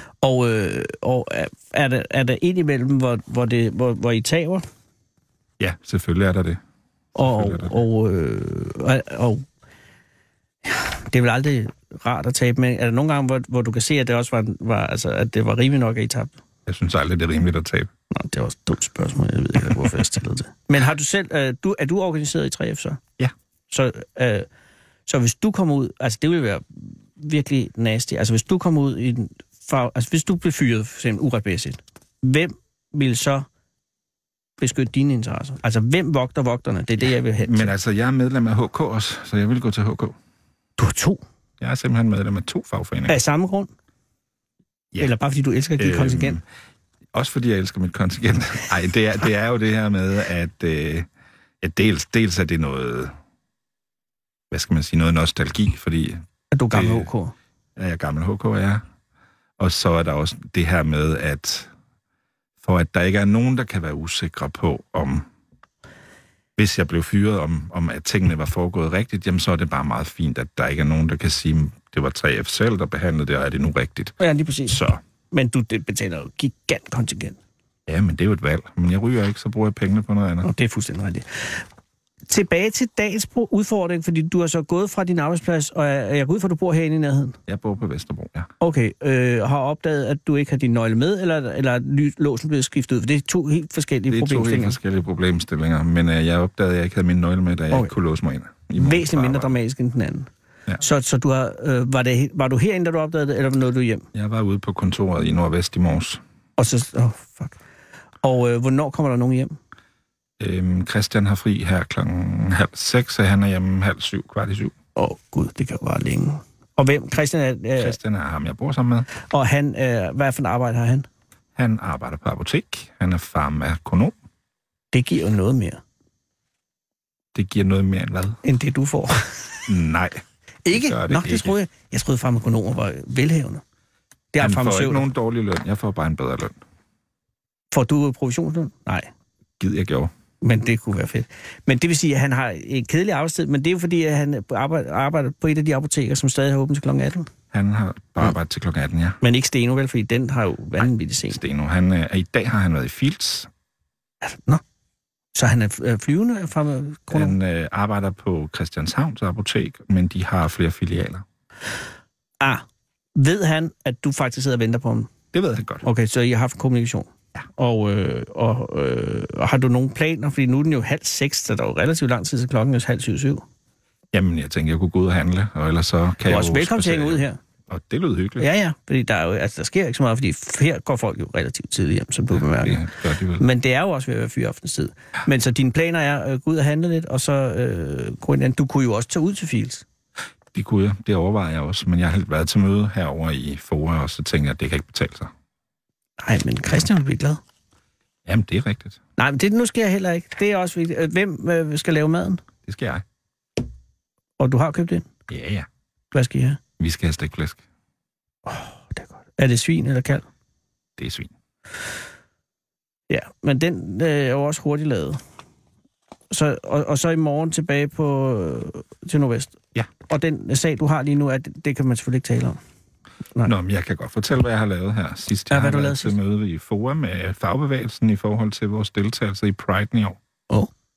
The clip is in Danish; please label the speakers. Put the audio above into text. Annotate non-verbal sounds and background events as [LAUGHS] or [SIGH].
Speaker 1: Og, øh, og er, er, der, er der ind imellem, hvor, hvor, det, hvor, hvor I taber?
Speaker 2: Ja, selvfølgelig er der det.
Speaker 1: Og,
Speaker 2: Selvfølgelig er
Speaker 1: og, øh, og, og det er vel aldrig rart at tabe, men er der nogle gange, hvor, hvor du kan se, at det også var, var, altså, at det var rimeligt nok, at I tabte?
Speaker 2: Jeg synes aldrig, det er rimeligt at tabe.
Speaker 1: Nå, det er også et dumt spørgsmål. Jeg ved ikke, hvorfor jeg stillede
Speaker 2: [LAUGHS]
Speaker 1: det. Men har du selv, øh, du, er du organiseret i 3F så?
Speaker 2: Ja.
Speaker 1: Så, øh, så hvis du kommer ud, altså det ville være virkelig nasty. Altså, hvis du kom ud i en fag... Altså, hvis du blev fyret, for eksempel, uretmæssigt, hvem vil så beskytte dine interesser? Altså, hvem vogter vogterne? Det er det, jeg vil hen til.
Speaker 2: Men altså, jeg er medlem af HK også, så jeg vil gå til HK.
Speaker 1: Du har to
Speaker 2: Jeg er simpelthen medlem af to fagforeninger.
Speaker 1: af samme grund?
Speaker 2: Ja.
Speaker 1: Eller bare fordi du elsker at give
Speaker 2: Øhm,
Speaker 1: kontingent?
Speaker 2: Også fordi jeg elsker mit kontingent. [LAUGHS] Nej, det er, det er jo det her med, at øh, ja, dels, dels er det noget, hvad skal man sige, noget nostalgi, fordi
Speaker 1: At du er gammel
Speaker 2: det-
Speaker 1: OK?
Speaker 2: er jeg gammel HK er. Og så er der også det her med, at for at der ikke er nogen, der kan være usikre på, om hvis jeg blev fyret, om, om at tingene var foregået rigtigt, jamen så er det bare meget fint, at der ikke er nogen, der kan sige, "Mm, det var 3F selv, der behandlede det, og er det nu rigtigt?
Speaker 1: Ja, lige præcis.
Speaker 2: Så,
Speaker 1: Men du det betaler jo gigant kontingent.
Speaker 2: ja, men det er jo et valg. Men jeg ryger ikke, så bruger jeg pengene på noget andet.
Speaker 1: Og det er fuldstændig rigtigt. Tilbage til dagens pro- udfordring, fordi du er så gået fra din arbejdsplads, og jeg jeg går ud fra, at du bor herinde i nærheden.
Speaker 2: Jeg bor på Vesterbro, ja.
Speaker 1: Okay, øh, har opdaget, at du ikke har din nøgle med, eller, eller er ly- låsen blevet skiftet ud? For det er to helt forskellige
Speaker 2: Det er to helt
Speaker 1: problemstillinger.
Speaker 2: forskellige problemstillinger, men øh, jeg opdagede, at jeg ikke havde min nøgle med, da jeg
Speaker 1: Okay.
Speaker 2: okay. ikke kunne låse mig ind. i morgen
Speaker 1: Væsentligt
Speaker 2: på
Speaker 1: mindre
Speaker 2: arbejde.
Speaker 1: dramatisk end den anden.
Speaker 2: Ja.
Speaker 1: Så, så du har, øh, var, det, he- var du herinde, da du opdagede det, eller nåede du hjem?
Speaker 2: Jeg var ude på kontoret i Nordvest i morges.
Speaker 1: Og så... Oh, fuck. Og øh, hvornår kommer der nogen hjem?
Speaker 2: Øhm, Christian har fri her klokken halv seks, og han er hjemme halv syv, kvart i syv.
Speaker 1: Åh, oh, gud, det kan jo være længe. Og hvem? Christian er... Øh,
Speaker 2: Christian er ham, jeg bor sammen med.
Speaker 1: og han, øh, hvad for en arbejde har han?
Speaker 2: Han arbejder på apotek. Han er farmakonom.
Speaker 1: Det giver jo noget mere,
Speaker 2: Det giver noget mere end hvad?
Speaker 1: end det du får.
Speaker 2: Nej.
Speaker 1: ikke?
Speaker 2: gør det
Speaker 1: Nå, det
Speaker 2: ikke.
Speaker 1: troede jeg. Jeg troede, farmakonomer var velhavende. Det er
Speaker 2: han får
Speaker 1: farmaceuter.
Speaker 2: ikke
Speaker 1: Nogen...
Speaker 2: nogen dårlig løn. Jeg får bare en bedre løn.
Speaker 1: Får du provisionsløn? Nej,
Speaker 2: Gid jeg gjorde.
Speaker 1: men det kunne være fedt. Men det vil sige, at han har en kedelig arbejdstid, men det er jo fordi, at han arbejder, arbejder på et af de apoteker, som stadig har åbent til kl. 18.
Speaker 2: Han har bare
Speaker 1: Mm.
Speaker 2: arbejdet til klokken 18, ja.
Speaker 1: Men ikke Steno, vel? Fordi den har jo vanvittigt sent.
Speaker 2: Steno, han, øh, i dag har han været i Fields.
Speaker 1: Nå. Så han er øh, flyvende farmakonom?
Speaker 2: Han øh, arbejder på Christianshavns apotek, men de har flere filialer.
Speaker 1: Ah, ved han, at du faktisk sidder og venter på ham?
Speaker 2: Det ved han godt.
Speaker 1: Okay, så I har haft kommunikation? Ja. Og, øh, og, øh, og har du nogen planer? Fordi nu er den jo halv seks, så der er jo relativt lang tid til klokken er halv syv syv.
Speaker 2: Jamen, jeg tænker, jeg kunne gå ud og handle, og ellers så kan
Speaker 1: Du er
Speaker 2: jeg
Speaker 1: også
Speaker 2: jo
Speaker 1: velkommen til at
Speaker 2: spadsere.
Speaker 1: hænge ud her.
Speaker 2: Og det lød hyggeligt.
Speaker 1: Ja, ja, fordi der, er jo, altså, der sker ikke så meget, fordi f- her går folk jo relativt tidligt hjem, som du ja, bemærker.
Speaker 2: det gør de vel.
Speaker 1: Men det er jo også ved at være fyraftentid. Men så dine planer er at gå ud og handle lidt, og så øh, gå ind. Du kunne jo også tage ud til Fields.
Speaker 2: Det kunne jeg. Det overvejer jeg også. Men jeg har været til møde herover i Fora, og så tænker jeg, at det kan ikke betale sig.
Speaker 1: Nej, men Christian vil blive glad.
Speaker 2: Jamen, det er rigtigt.
Speaker 1: Nej, men det nu sker heller ikke. Det er også vigtigt. Øh, Hvem øh, skal lave maden?
Speaker 2: Det skal jeg.
Speaker 1: Og du har købt ind.
Speaker 2: Ja, ja.
Speaker 1: Hvad skal I have?
Speaker 2: Vi skal have stikflæsk.
Speaker 1: Det er, godt. er det svin eller kalv?
Speaker 2: Det er svin.
Speaker 1: Ja, men den øh, er jo også hurtigt lavet. Så, og, og så i morgen tilbage på, øh, til Nordvest.
Speaker 2: Ja.
Speaker 1: Og den sag, du har lige nu, at det kan man selvfølgelig ikke tale om. Nej.
Speaker 2: Nå, men jeg kan godt fortælle, hvad jeg har lavet her sidst.
Speaker 1: Ja,
Speaker 2: Jeg
Speaker 1: hvad du
Speaker 2: har været
Speaker 1: lavede
Speaker 2: til
Speaker 1: sidst?
Speaker 2: møde i Fora med fagbevægelsen i forhold til vores deltagelse i Pride i år.